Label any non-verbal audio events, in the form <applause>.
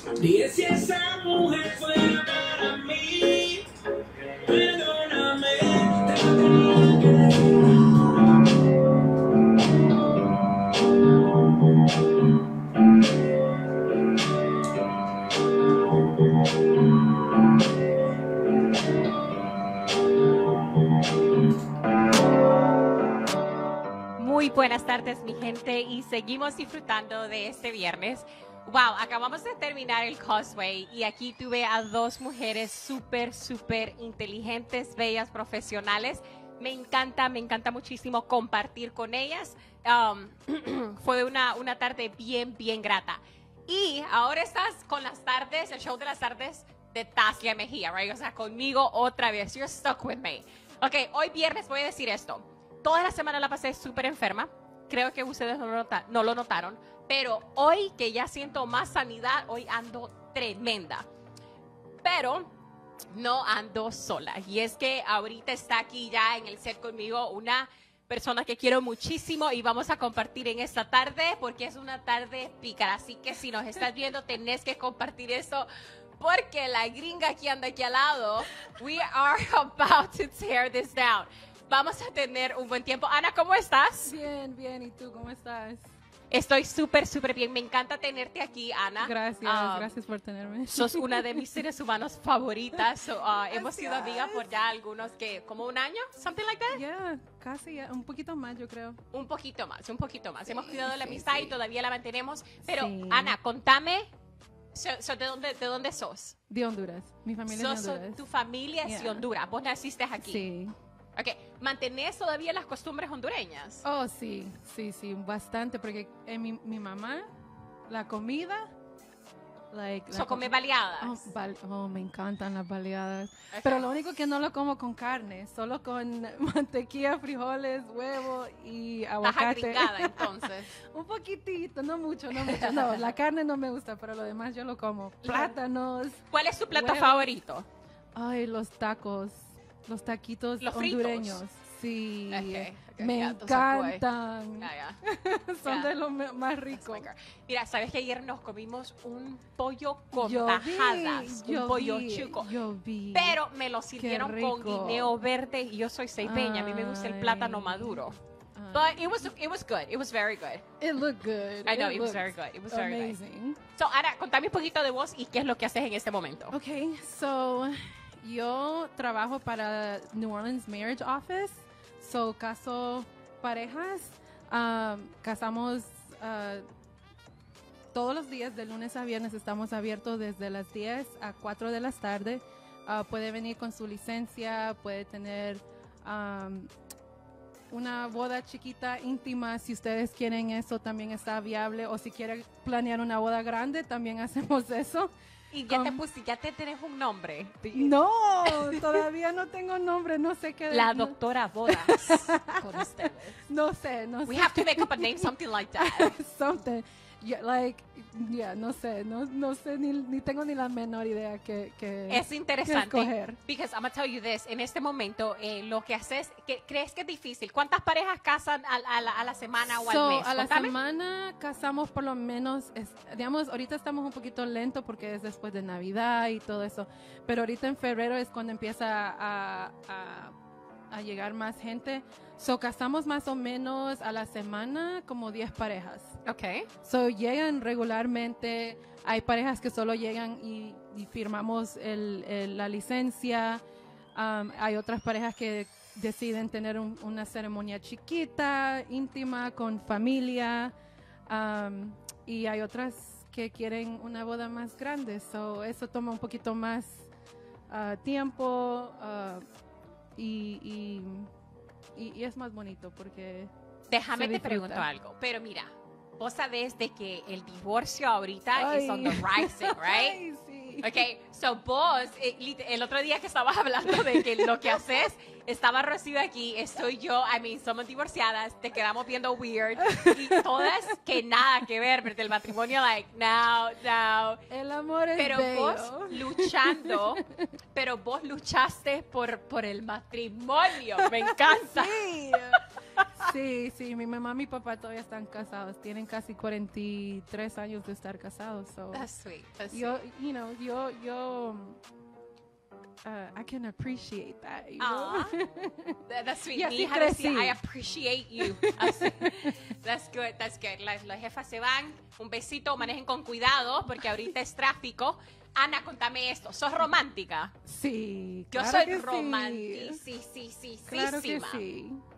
Dije si esa mujer seguimos disfrutando de este viernes. Wow, acabamos de terminar el Causeway y aquí tuve a dos mujeres súper, súper inteligentes, bellas, profesionales. Me encanta, me encanta muchísimo compartir con ellas. Um, <clears throat> fue una, una tarde bien, bien grata. Y ahora estás con las tardes, el show de las tardes de Taslia Mejía, right? O sea, conmigo otra vez. You're stuck with me. Ok, hoy viernes voy a decir esto. Toda la semana la pasé súper enferma. Creo que ustedes no lo, nota- no lo notaron. Pero hoy que ya siento más sanidad, hoy ando tremenda. Pero no ando sola. Y es que ahorita está aquí ya en el set conmigo una persona que quiero muchísimo y vamos a compartir en esta tarde porque es una tarde pícara. Así que si nos estás viendo, tenés que compartir eso porque la gringa que anda aquí al lado, we are <laughs> about to tear this down. Vamos a tener un buen tiempo. Ana, ¿cómo estás? Bien, bien. ¿Y tú cómo estás? Estoy súper, súper bien. Me encanta tenerte aquí, Ana. Gracias, Ah, gracias por tenerme. Sos una de mis seres <laughs> humanos favoritas. So, uh, hemos sido amigas por ya algunos que, como un año, something like that. Ya, casi, ya, un poquito más, yo creo. Un poquito más, un poquito más. Hemos cuidado la amistad y todavía la mantenemos. Pero, Sí. Ana, contame, so- so, ¿de, dónde, ¿de dónde sos? De Honduras. Mi familia So- es de Honduras. tu familia es de Yeah. Honduras. Vos naciste aquí. Sí. Ok, ¿mantenés todavía las costumbres hondureñas? Oh, sí, sí, sí, bastante, porque en mi, mi mamá, la comida, like... So, come co- baleadas. Oh, bal- oh, me encantan las baleadas. Pero lo único que no lo como con carne, solo con <laughs> mantequilla, frijoles, huevo y Estás aguacate. agringada, <laughs> entonces. Un poquitito, no mucho, no mucho. No, la <laughs> carne no me gusta, pero lo demás yo lo como. Plátanos. ¿Cuál es tu plato favorito? Ay, los tacos. Los taquitos ¿Los hondureños. Sí. Me encantan. <laughs> Son de los más ricos. Mira, ¿sabes que ayer nos comimos un pollo con Yo tajadas? vi, un yo pollo vi, chico. Yo vi. Pero me lo sirvieron con guineo verde y yo soy ceipeña. A mí me gusta el plátano Ay. maduro. Ah, But it was, it was good. It was very good. it looked good. I know, it was very good. It was very good. amazing. So, Ana, contame un poquito de vos y qué es lo que haces en este momento. Okay, so yo trabajo para New Orleans Marriage Office. So caso parejas, um, casamos uh, todos los días de lunes a viernes. Estamos abiertos desde las 10 a 4 de la tarde. Uh, puede venir con su licencia, puede tener um, una boda chiquita, íntima, si ustedes quieren eso, también está viable. O si quieren planear una boda grande, también <laughs> hacemos eso. Y ya te con- puse, ya te tenés un nombre. No, todavía no tengo nombre, no sé qué. La no, doctora Bodas con <laughs> ustedes. no sé, no We sé. have to make up a name, something like that. <laughs> Something. Yeah, like, yeah, no sé, no, no sé, ni, ni tengo ni la menor idea que, que, Es que interesante. escoger. Because I'm gonna tell you this, en este momento eh, lo que haces, que ¿crees que es difícil? ¿Cuántas parejas casan a, a la, a la semana o So, al mes? a la Contame. semana casamos por lo menos, es- digamos, ahorita estamos un poquito lento porque es después de Navidad y todo eso, pero ahorita en febrero es cuando empieza a, a- a llegar más gente. So, casamos más o menos a la semana como 10 parejas. Ok. So, llegan regularmente, hay parejas que solo llegan y, y firmamos el- el- la licencia, Um, hay otras parejas que deciden tener un- una ceremonia chiquita, íntima, con familia, um, y hay otras que quieren una boda más grande, so, eso toma un poquito más uh, tiempo uh, y, y- y- y es más bonito porque... Déjame te pregunto algo, pero mira, vos sabés de que el divorcio ahorita es on the rising, right? <laughs> Ay. Ok, so vos, eh, el otro día que estabas hablando de que lo que haces, estaba Rocío aquí, estoy yo, I mean, somos divorciadas, te quedamos viendo weird, y todas que nada que ver, pero el matrimonio, like, no, no. El amor es Pero bello. vos luchando, pero vos luchaste por, por el matrimonio, me encanta. Sí, Sí, sí, mi mamá y mi papá todavía están casados. Tienen casi 43 años de estar casados. So. That's sweet. That's yo, you know, yo, yo, uh, I can appreciate that. You know? <laughs> That- That's sweet. Mi hija decía. I appreciate you. Así. <laughs> That's good, that's good. Las, las jefas se van. Un besito, manejen con cuidado porque ahorita es tráfico. Ana, contame esto. ¿Sos romántica? Sí, Yo claro soy que sí. romántica. Sí, sí, sí, Claro que sí.